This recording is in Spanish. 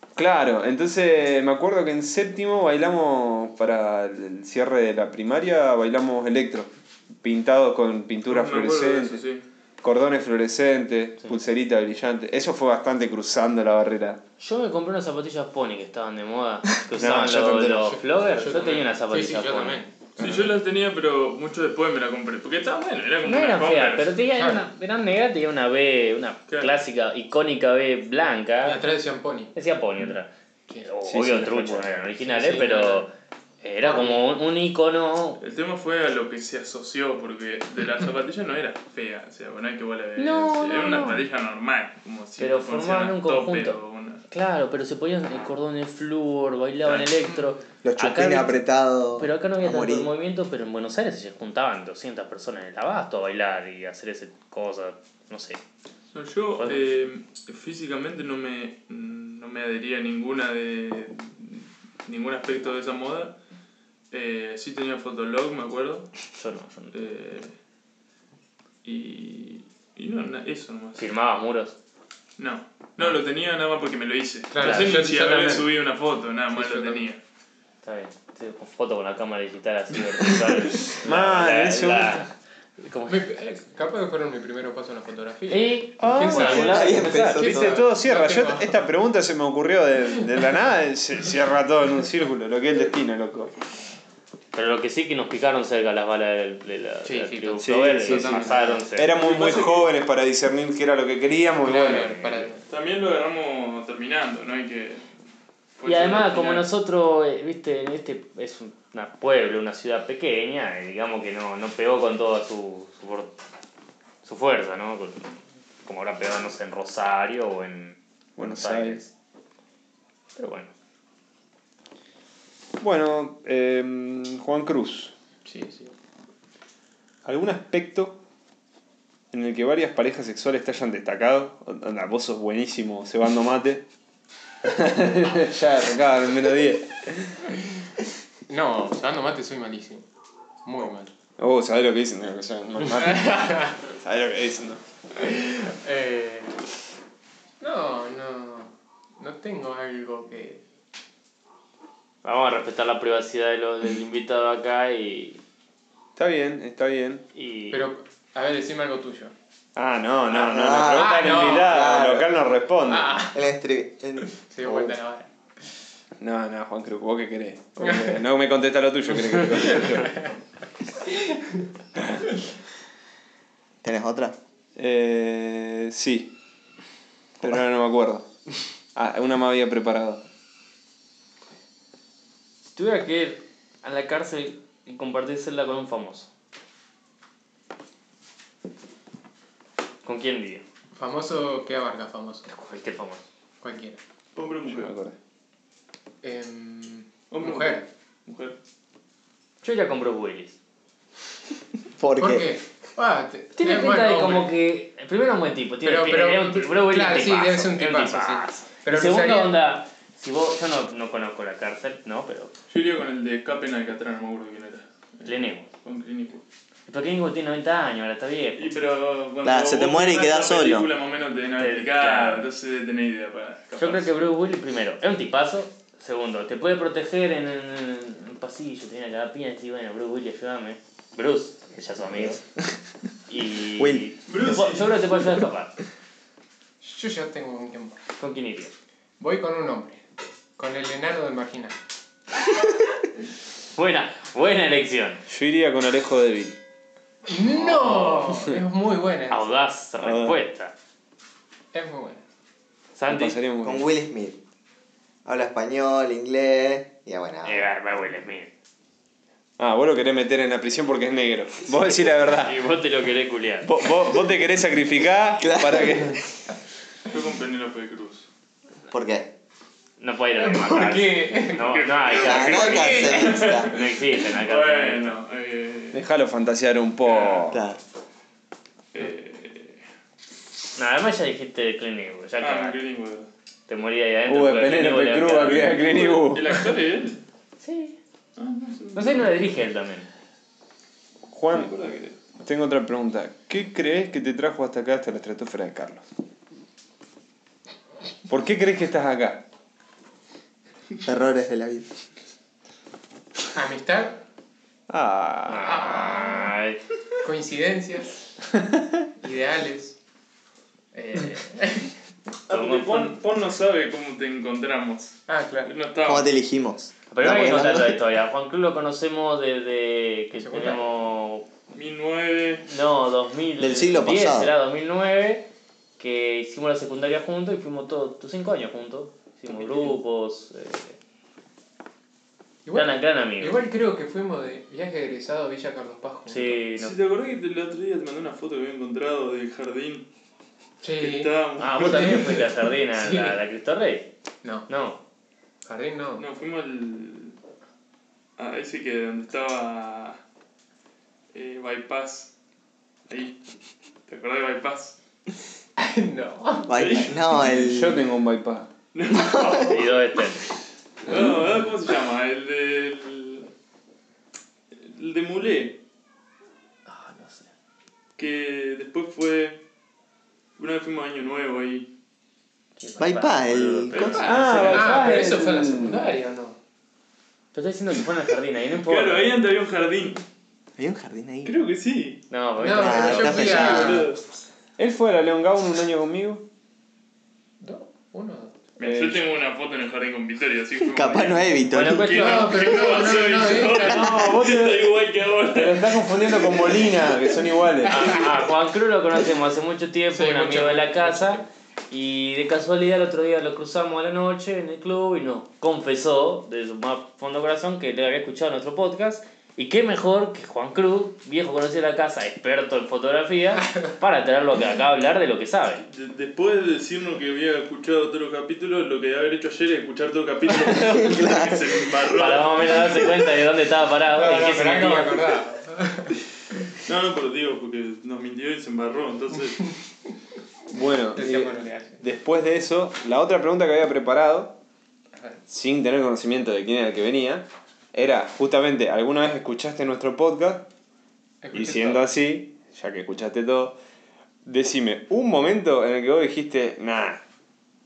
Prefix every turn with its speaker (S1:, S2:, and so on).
S1: Claro, entonces me acuerdo que en séptimo bailamos, para el cierre de la primaria, bailamos electro. Pintado con pintura
S2: Me acuerdo de eso,
S1: fluorescente,
S2: sí.
S1: cordones fluorescentes, pulserita brillante. Eso fue bastante cruzando la barrera.
S3: Yo me compré unas zapatillas pony que estaban de moda, que
S1: No,
S3: usaban
S1: yo
S3: los,
S1: también.
S3: los
S4: Yo-
S3: floggers.
S4: yo
S3: Yo,
S4: también.
S3: tenía unas zapatillas
S4: Sí, sí, yo
S3: pony.
S4: también.
S2: Sí, yo las tenía, pero mucho después me la compré. Porque estaba bueno, era como
S3: No
S2: una
S3: eran feas,
S2: Converse.
S3: pero tenía
S4: Claro.
S3: una, eran negras, tenía una B, una
S2: Claro.
S3: clásica, icónica B
S4: Y
S3: blanca.
S4: atrás decían Pony.
S3: Decía pony atrás.
S4: Sí.
S3: O-
S1: Sí,
S3: Obvio,
S1: sí,
S3: trucho, no eran originales,
S4: Sí, sí,
S3: pero
S4: claro.
S3: era como un, un icono.
S2: El tema fue a lo que se asoció, porque de la zapatilla no era fea, o sea, bueno, hay que vos la ves,
S3: No,
S2: era
S3: no,
S2: una
S3: no.
S2: zapatilla normal, como si
S3: Pero
S2: fuese
S3: formaban
S2: una
S3: un
S2: tope
S3: conjunto.
S2: o una-
S3: Claro, pero se ponían eh, cordones flúor, bailaban
S2: Claro.
S3: electro.
S5: Los
S3: Acá
S5: chupines
S3: vi-
S5: apretados.
S3: Pero acá no había
S5: a
S3: tanto
S5: morir.
S3: el movimiento, pero en Buenos Aires se juntaban 200 personas en el abasto a bailar y a hacer esas cosas, no sé.
S2: No, yo
S3: Bueno.
S2: eh, físicamente no me, no me adhería a ninguna de ningún aspecto de esa moda. Eh, sí tenía Fotolog, me acuerdo.
S3: Yo no, yo no.
S2: Eh, y, y no, na- eso nomás.
S3: Firmaba muros.
S2: No, no, lo tenía nada más porque me lo hice.
S4: Claro,
S2: no sé
S4: yo-
S2: ni si
S4: yo
S2: había
S4: también.
S2: subido una foto, nada más
S4: Sí,
S2: lo
S4: yo
S2: tenía.
S3: Está bien. Te- con Foto con la cámara digital así vertical.
S1: Mal, eh,
S3: La-
S1: eso.
S3: la- ¿Cómo?
S4: Mi- eh, capaz que fueron mis primeros pasos en la fotografía.
S3: Y.
S1: Ah,
S4: Piensa,
S1: sí,
S4: boludo,
S1: ahí
S5: ahí
S1: empezó
S5: empezó
S1: Viste,
S4: todo.
S1: todo cierra.
S4: No
S1: Yo,
S4: tengo-
S1: esta pregunta se me ocurrió de, de la nada, y se cierra todo en un círculo, lo que es el destino, loco.
S3: Pero lo que sí que nos picaron cerca las balas del- de la,
S4: Sí,
S3: de la
S4: sí,
S3: tribu
S1: sí,
S3: Flower,
S1: sí,
S3: y
S4: sí.
S3: pasaron cerca.
S1: Éramos muy
S2: pasa que-
S1: jóvenes para discernir qué era lo que queríamos. y
S4: Claro,
S1: bueno.
S4: para-
S2: También lo agarramos terminando, ¿no? hay que.
S3: Y además, como nosotros, eh, viste, en este es un una pueblo, una ciudad pequeña, eh, digamos que no, no pegó con toda su, su, for- su fuerza, ¿no? Con- Como habrá pegado, no sé, en Rosario o en
S1: Buenos Aires.
S3: Pero bueno.
S1: Bueno, eh, Juan Cruz,
S4: Sí, sí.
S1: ¿algún aspecto en el que varias parejas sexuales te hayan destacado? Onda, vos sos buenísimo cebando mate. ya arrancaban en menos 10.
S4: No, llevando mate soy malísimo. Muy mal.
S1: Oh, ¿sabés lo que dicen? de que son más malos? ¿Sabés lo que dicen? no?
S4: Eh, no, no. No tengo algo que.
S3: Vamos a respetar la privacidad de los, del invitado acá y.
S1: Está bien, está bien.
S3: y-
S4: Pero, a ver, decime algo tuyo.
S1: Ah, no, no, no,
S5: Ah,
S1: nos preguntan
S4: no,
S1: invitado,
S5: claro.
S1: local no responde.
S4: Ah,
S5: El estribillo. el-
S4: se dio vuelta la vara.
S1: No, no, Juan Cruz, vos qué querés. Vos qué querés. No me contesta lo tuyo, querés que te conteste yo.
S5: ¿Tenés otra?
S1: Eh, sí. Pero ahora no me acuerdo. Ah, una me había preparado.
S3: Si tuviera que ir a la cárcel y compartir celda con un famoso. ¿Con quién diría?
S4: Famoso, ¿qué abarca famoso?
S3: Cualquier famoso.
S4: Cualquiera.
S2: Hombre o
S1: No me
S2: mujer.
S1: acuerdo.
S4: Em,
S2: Hombre o
S4: mujer.
S2: Mujer.
S3: Yo iría con Bruce Willis.
S5: ¿Por,
S4: ¿Por
S5: qué?
S4: qué? Ah, te-
S3: Tiene
S4: es
S3: pinta
S4: buen
S3: de
S4: hombre.
S3: como que. Primero es un buen tipo, tiene
S4: Pero-
S3: pinta-
S4: pero-
S3: es un tipo- Bruce Willis
S4: claro, sí,
S3: tipazo,
S4: debe ser un
S3: es
S4: tipazo, sí. Pero
S3: Y segunda
S4: pensaría-
S3: onda, si vos, yo no, no conozco la cárcel, no, pero
S2: Yo iría con el de escape en Alcatraz, no me acuerdo quién era.
S3: le niego.
S2: Con Clínico.
S3: El pequeño tiene 90 años, ahora está viejo.
S2: Y pero cuando
S5: Claro, se te
S2: vos
S5: muere y
S2: filmás
S5: quedás
S2: una
S5: solo.
S2: película, más o menos te deben
S4: Eh,
S3: Te-
S2: explicar,
S3: claro.
S2: entonces tenés idea para escapar.
S3: Yo creo que Bruce Willis, primero, es un tipazo. Segundo, te puede proteger en en un pasillo, te viene a cada piña y decís, bueno, Bruce Willis, ayúdame. Bruce, que ya son amigos. Y.
S5: Will.
S3: te po- Yo creo que te puede ayudar a escapar.
S4: Yo ya tengo un tiempo.
S3: ¿Con quién irías?
S4: Voy con un hombre. Con el enano de Marginal.
S3: Buena, buena elección.
S1: Yo iría con Alejo Débil.
S4: ¡No! Es muy buena.
S3: Audaz respuesta.
S4: Es muy buena.
S3: Santi. Eh,
S1: Pasaríamos
S5: Con Will Smith. Habla español, inglés. Y ya bueno.
S3: va Will Smith.
S1: Ah, vos lo querés meter en la prisión porque es negro. Vos decís la verdad.
S3: Y vos te lo querés culiar.
S1: Vos, vos- vos te querés sacrificar para que.
S2: Yo con Penélope Cruz.
S5: ¿Por qué?
S3: No puede ir a la misma
S4: ¿Por
S3: cárcel.
S4: qué?
S3: No, no hay
S5: Ah, no
S3: cárcel.
S5: alcancé.
S3: No existen acá.
S2: Bueno, eh,
S1: Déjalo fantasear un poco.
S5: Claro.
S2: eh,
S3: No, además ya dijiste Clint Eastwood, ya
S2: ah,
S3: cagaste.
S2: Green Eastwood.
S3: Te moría ahí adentro.
S1: Uh,
S3: pero Clint Eastwood
S1: Penélope
S3: le
S1: Cruz,
S3: va a
S1: a
S3: quedar-
S1: Clint
S4: Uh.
S1: Eastwood.
S2: El actor es él.
S3: Sí.
S2: Ah, no sé.
S3: No sé, no la dirige él también.
S2: No me
S1: Juan,
S2: acuerdo que-
S1: tengo otra pregunta. ¿Qué crees que te trajo hasta acá, hasta la estratosfera de Carlos? ¿Por qué crees que estás acá?
S5: Errores de la vida.
S4: Amistad,
S1: Ah,
S3: Ay.
S4: coincidencias, ideales. Eh,
S2: Ah, porque Juan, Juan no sabe cómo te encontramos.
S4: ah, claro.
S2: No estaba.
S5: ¿Cómo te elegimos?
S3: Pero no hay que
S5: Bueno,
S3: contar toda la historia. Juan Cruz lo conocemos desde que
S4: Secundaria.
S3: tenemos.
S2: 2009.
S3: No, 2000.
S5: Del siglo pasado.
S3: Será 2009. Que hicimos la secundaria juntos y fuimos todos, tus cinco años juntos. Hicimos grupos. eh, gran,
S4: Igual,
S3: gran amigo.
S4: igual creo que fuimos de viaje egresado a Villa Carlos Paz. juntos.
S3: Sí, no.
S2: Si te acordás que el otro día te mandé una foto que había encontrado del jardín. Que
S4: Sí.
S2: estábamos.
S3: Ah, vos también fuiste a Sardina,
S4: Sí.
S3: la, la Cristo Rey.
S4: No,
S3: No.
S4: jardín no.
S2: No, fuimos al. A ese que donde estaba. eh, Bypass. Ahí. ¿Te acordás de Bypass?
S3: Ah,
S4: No.
S5: Ay, No, el.
S1: yo tengo un bypass.
S2: No, no,
S3: Y dos estén.
S2: no, ¿cómo se llama? El de. El, el de Mulé.
S3: Ah, no sé.
S2: Que después fue. Una vez fuimos a Año Nuevo ahí.
S5: Bypass, el-
S3: boludo, pero-
S5: ¿cómo se-
S4: Ah,
S1: bypass
S4: pero
S1: es
S4: eso fue en la
S1: el-
S4: secundaria, ¿o ¿no?
S3: Te estoy diciendo que fue en el jardín, ahí no importa.
S2: Claro, ahí antes había un jardín.
S5: Hay un jardín ahí.
S2: Creo que sí.
S3: No,
S4: No,
S3: para mí está mal.
S5: Ah,
S4: yo
S5: está
S4: fui
S5: pesado.
S4: a.
S2: Boludo.
S1: Él fue a la León Gaun un año conmigo.
S4: ¿Dos? ¿Uno? dos.
S2: Mira, Yo tengo una foto en el jardín con Victoria, así fuimos
S5: Capaz
S2: ahí.
S5: no es Vito.
S3: Bueno, pues-
S2: Que no, que no, eh,
S4: no, no,
S2: soy
S4: no,
S2: yo.
S4: esta
S1: no, vos te-
S2: Está igual que ahora.
S1: Te lo estás confundiendo con Molina, que son iguales.
S3: A, a Juan Cruz lo conocemos hace mucho tiempo,
S4: Sí,
S3: un
S4: mucho,
S3: amigo de la
S4: mucho
S3: casa.
S4: tiempo.
S3: Y de casualidad el otro día lo cruzamos a la noche en el club y nos confesó de su más fondo corazón que le había escuchado nuestro podcast. Y qué mejor que Juan Cruz, viejo conocido de la casa, experto en fotografía, para tenerlo que acá a hablar de lo que sabe.
S2: De- Después de decirnos que había escuchado otro capítulo, lo que debe haber hecho ayer es escuchar otro capítulo. Que se me embarró.
S3: Para más o menos darse cuenta de dónde estaba parado.
S4: No,
S3: y
S4: no,
S3: qué se
S4: pero no me
S3: metía.
S4: acordaba.
S2: No, no, pero digo, porque nos mintió y se embarró, entonces.
S1: Bueno,
S4: Decíamos
S1: eh,
S4: lo que hace.
S1: después de eso, la otra pregunta que había preparado, sin tener conocimiento de quién era el que venía, era justamente, ¿alguna vez escuchaste nuestro podcast? Y
S4: Escuché
S1: siendo
S4: todo.
S1: así, ya que escuchaste todo, decime un momento en el que vos dijiste, nah,